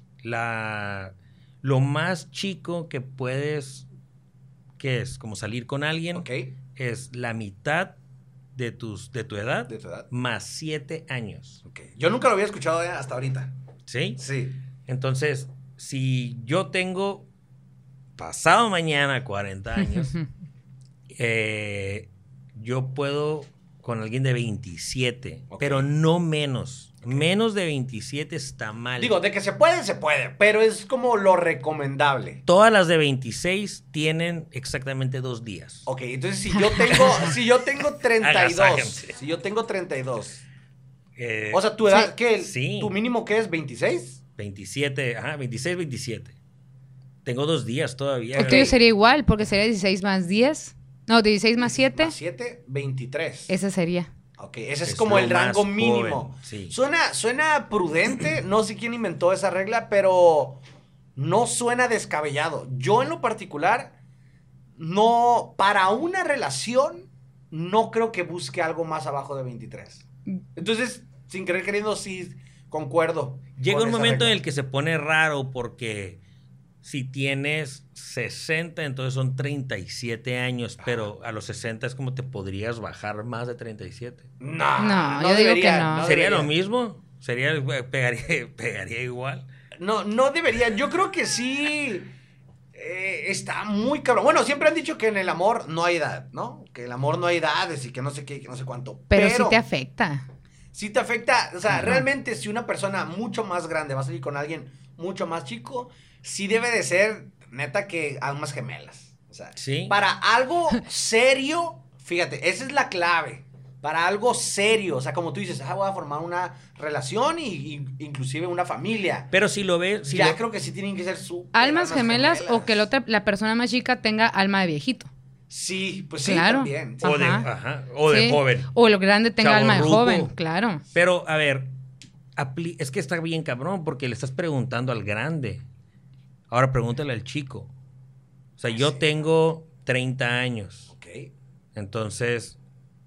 la lo más chico que puedes, que es como salir con alguien, Ok. es la mitad de, tus, de tu edad De tu edad. más siete años. Ok. Yo nunca lo había escuchado eh, hasta ahorita. ¿Sí? Sí. Entonces, si yo tengo pasado mañana 40 años, eh, yo puedo con alguien de 27, Ok. pero no menos. Menos de 27 está mal. Digo, de que se puede, se puede, pero es como lo recomendable. Todas las de 26 tienen exactamente dos días. Ok, entonces si yo tengo, si yo tengo 32, Agasájense. si yo tengo 32, Eh, o sea, tu edad, sí, ¿qué? Sí, ¿Tu mínimo qué es? ¿26? 27, ajá, 26, 27. Tengo dos días todavía. Ok. El tuyo sería igual, porque sería 16 más 10. No, 16 más 7. 7, 23. Ese sería. Ok, ese es, Es como lo el rango más joven, mínimo. sí. Suena, suena prudente, no sé quién inventó esa regla, pero no suena descabellado. Yo en lo particular, no, para una relación, no creo que busque algo más abajo de 23. Entonces, sin querer queriendo, sí concuerdo. Llega con un esa momento en regla. el que se pone raro porque si tienes 60, entonces son 37 Ah. años, pero a los 60 es como te podrías bajar más de 37. No, No, yo digo que no. ¿Sería No Ah, debería. lo mismo? ¿Sería, eh, pegaría, pegaría igual? No, no debería. Yo creo que sí. eh, está muy cabrón. Bueno, siempre han dicho que en el amor no hay edad, ¿no? Que el amor no hay edades y que no sé qué, que no sé cuánto. Pero, sí te afecta. sí te afecta. O sea, realmente si una persona mucho más grande va a salir con alguien mucho más chico, sí debe de ser, neta, que almas gemelas. O sea, Sí. para algo serio, fíjate, esa es la clave. Para algo serio. O sea, como tú dices, ah, voy a formar una relación y, y- inclusive una familia. Pero si lo ves... Si ya lo- creo que sí tienen que ser su Almas gemelas, o que la otra, la persona más chica tenga alma de viejito. Sí, pues sí, Claro. también. o de, Ajá. ajá, o de Sí. joven. O lo grande tenga Chavo alma de ruco. joven, claro. Pero, a ver, apli- es que está bien cabrón porque le estás preguntando al grande. Ahora pregúntale al chico. O sea, yo Ah, Sí. tengo 30 años. Ok. Entonces,